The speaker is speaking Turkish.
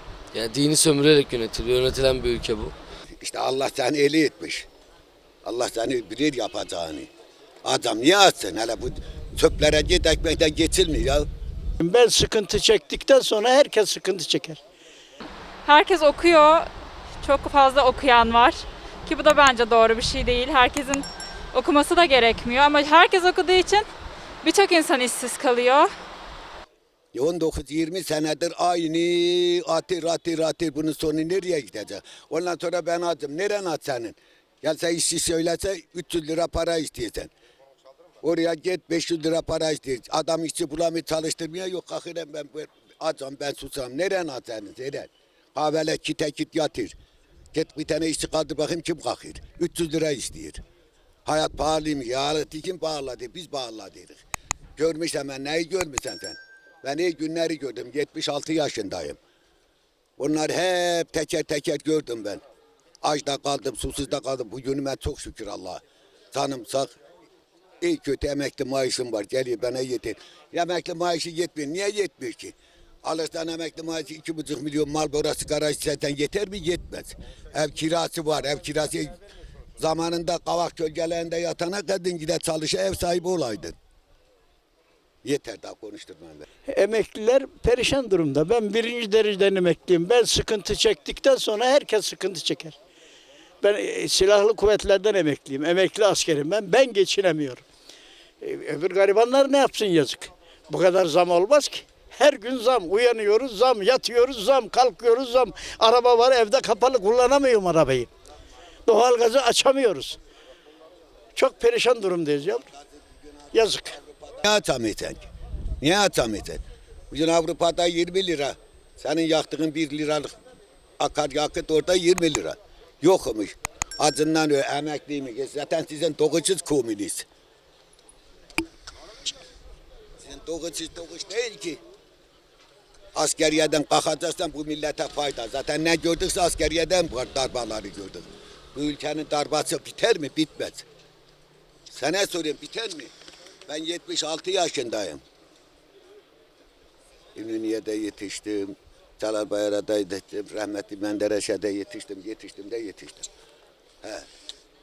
Yani dini sömürerek yönetiliyor. Yönetilen bir ülke bu. İşte Allah seni eli etmiş. Allah seni bilir yapacağını. Adam niye atsın? Hele bu çöplere git ekmekten geçilmiyor ya. Ben sıkıntı çektikten sonra herkes sıkıntı çeker. Herkes okuyor. Çok fazla okuyan var. Ki bu da bence doğru bir şey değil. Herkesin okuması da gerekmiyor ama herkes okuduğu için birçok insan işsiz kalıyor. 19-20 senedir aynı atır atır atır bunun sonu nereye gidecek? Ondan sonra ben adım. Neren at senin? Gelse işçi söylese 300 lira para isteyeceksin. Oraya git 500 lira para isteyeceksin. Adam işçi bulamıyor çalıştırmaya yok kalkırım ben acam ben susam. Neren at senin? Neren? Kahvele kite kit yatır. Git bir tane işçi kaldır bakayım kim kalkır. 300 lira istiyor. Hayat pahalı mı? Ya kim pahalıdır? Biz pahalıdırız. Görmüş hemen neyi görmüşsen sen? Ben iyi günleri gördüm. 76 yaşındayım. Bunlar hep teker teker gördüm ben. Açta kaldım, susuz da kaldım. Bugünüme çok şükür Allah. Canım sağ. İyi kötü emekli maaşım var. Geliyor bana yeter. Emekli maaşı yetmiyor. Niye yetmiyor ki? Alırsan emekli maaşı iki buçuk milyon mal borası garaj zaten yeter mi? Yetmez. Ev kirası var. Ev kirası zamanında kavak gölgelerinde yatana kadın gider çalışa ev sahibi olaydın. Yeter daha konuşturmam ben. Emekliler perişan durumda. Ben birinci dereceden emekliyim. Ben sıkıntı çektikten sonra herkes sıkıntı çeker. Ben e, silahlı kuvvetlerden emekliyim. Emekli askerim ben. Ben geçinemiyorum. E, öbür garibanlar ne yapsın yazık. Bu kadar zam olmaz ki. Her gün zam. Uyanıyoruz zam. Yatıyoruz zam. Kalkıyoruz zam. Araba var evde kapalı kullanamıyorum arabayı. Doğalgazı açamıyoruz. Çok perişan durumdayız ya. Yazık. Niye atamıyorsun? Niye atamıyorsun? Bugün Avrupa'da 20 lira. Senin yaktığın 1 liralık akaryakıt orada 20 lira. Yokmuş. Acından öyle emekliyim. Zaten sizin dokuçuz komünist. Sizin dokuçuz dokuç değil ki. Askeriyeden kalkacaksan bu millete fayda. Zaten ne gördükse askeriyeden darbaları gördük. Bu ülkenin darbası biter mi? Bitmez. Sana sorayım biter mi? Ben 76 yaşındayım. Ümraniye'de yetiştim. Çalarbayır'a da yetiştim. Rahmetli Menderes'e yetiştim. Yetiştim de yetiştim. He.